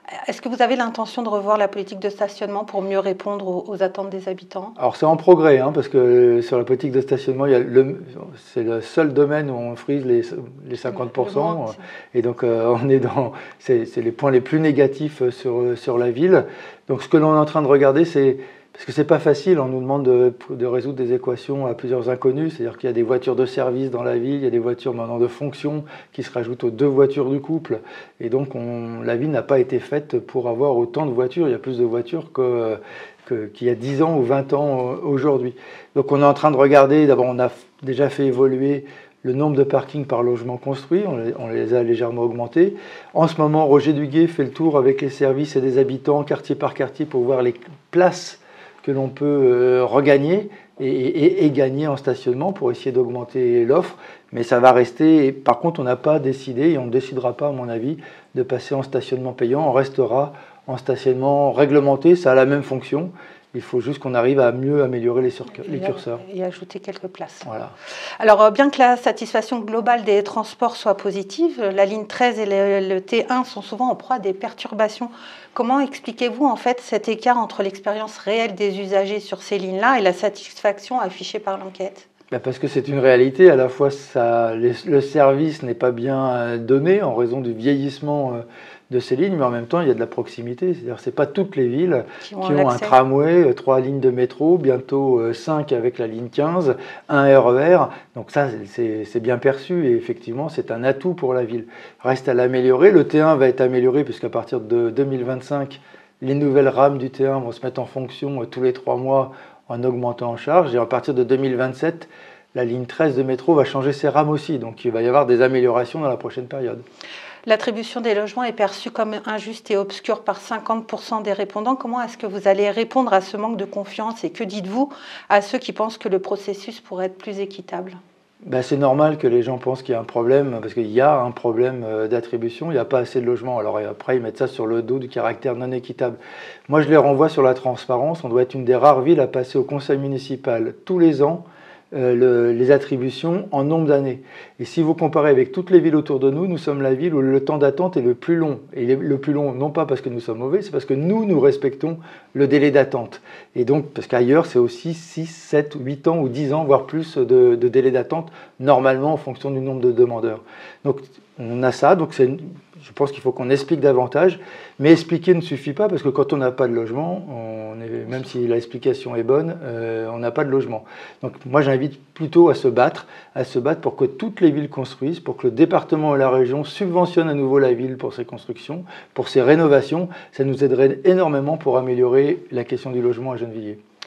Est-ce que vous avez l'intention de revoir la politique de stationnement pour mieux répondre aux, attentes des habitants? Alors, c'est en progrès, hein, parce que sur la politique de stationnement, c'est le seul domaine où on frise les, 50%. et donc, euh, on est dans. C'est les points les plus négatifs sur, sur la ville. Donc, ce que l'on est en train de regarder, c'est parce que c'est pas facile, on nous demande de, résoudre des équations à plusieurs inconnus, c'est-à-dire qu'il y a des voitures de service dans la ville, il y a des voitures maintenant de fonction qui se rajoutent aux deux voitures du couple, et donc on, la ville n'a pas été faite pour avoir autant de voitures, il y a plus de voitures qu'il y a 10 ans ou 20 ans euh, aujourd'hui. Donc on est en train de regarder, d'abord on a déjà fait évoluer le nombre de parkings par logement construit, on les, a légèrement augmentés. En ce moment, Roger Duguay fait le tour avec les services et des habitants, quartier par quartier, pour voir les places que l'on peut euh, regagner et, gagner en stationnement pour essayer d'augmenter l'offre. Mais ça va rester. Par contre, on n'a pas décidé, et on ne décidera pas, à mon avis, de passer en stationnement payant. On restera en stationnement réglementé, ça a la même fonction. Il faut juste qu'on arrive à mieux améliorer les, les curseurs. Et ajouter quelques places. Voilà. Alors, euh, bien que la satisfaction globale des transports soit positive, la ligne 13 et le, T1 sont souvent en proie à des perturbations. Comment expliquez-vous en fait cet écart entre l'expérience réelle des usagers sur ces lignes-là et la satisfaction affichée par l'enquête? Ben, parce que c'est une réalité, à la fois ça, le service n'est pas bien euh, donné en raison du vieillissement euh, de ces lignes, mais en même temps, il y a de la proximité. C'est-à-dire c'est pas toutes les villes qui ont, un tramway, euh, trois lignes de métro, bientôt cinq avec la ligne 15, un RER. E Donc ça, c'est bien perçu et effectivement, c'est un atout pour la ville. Reste à l'améliorer. Le T1 va être amélioré puisqu'à partir de 2025, les nouvelles rames du T1 vont se mettre en fonction tous les trois mois en augmentant en charge. Et à partir de 2027, la ligne 13 de métro va changer ses rames aussi. Donc il va y avoir des améliorations dans la prochaine période. L'attribution des logements est perçue comme injuste et obscure par 50% des répondants. Comment est-ce que vous allez répondre à ce manque de confiance? Et que dites-vous à ceux qui pensent que le processus pourrait être plus équitable? Ben, c'est normal que les gens pensent qu'il y a un problème, parce qu'il y a un problème euh, d'attribution, il n'y a pas assez de logements. Alors après, ils mettent ça sur le dos du caractère non équitable. Moi, je les renvoie sur la transparence. On doit être une des rares villes à passer au conseil municipal tous les ans euh, les attributions en nombre d'années. Et si vous comparez avec toutes les villes autour de nous, nous sommes la ville où le temps d'attente est le plus long. Et le plus long, non pas parce que nous sommes mauvais, c'est parce que nous, nous respectons le délai d'attente. Et donc, parce qu'ailleurs, c'est aussi 6, 7, 8 ans ou 10 ans, voire plus de, de délai d'attente, normalement en fonction du nombre de demandeurs. Donc, on a ça, donc c'est je pense qu'il faut qu'on explique davantage, mais expliquer ne suffit pas parce que quand on n'a pas de logement, même si l'explication est bonne, euh, on n'a pas de logement. Donc moi j'invite plutôt à se battre, à se battre pour que toutes les villes construisent, pour que le département et la région subventionnent à nouveau la ville pour ses constructions, pour ses rénovations. Ça nous aiderait énormément pour améliorer la question du logement à Gennevilliers.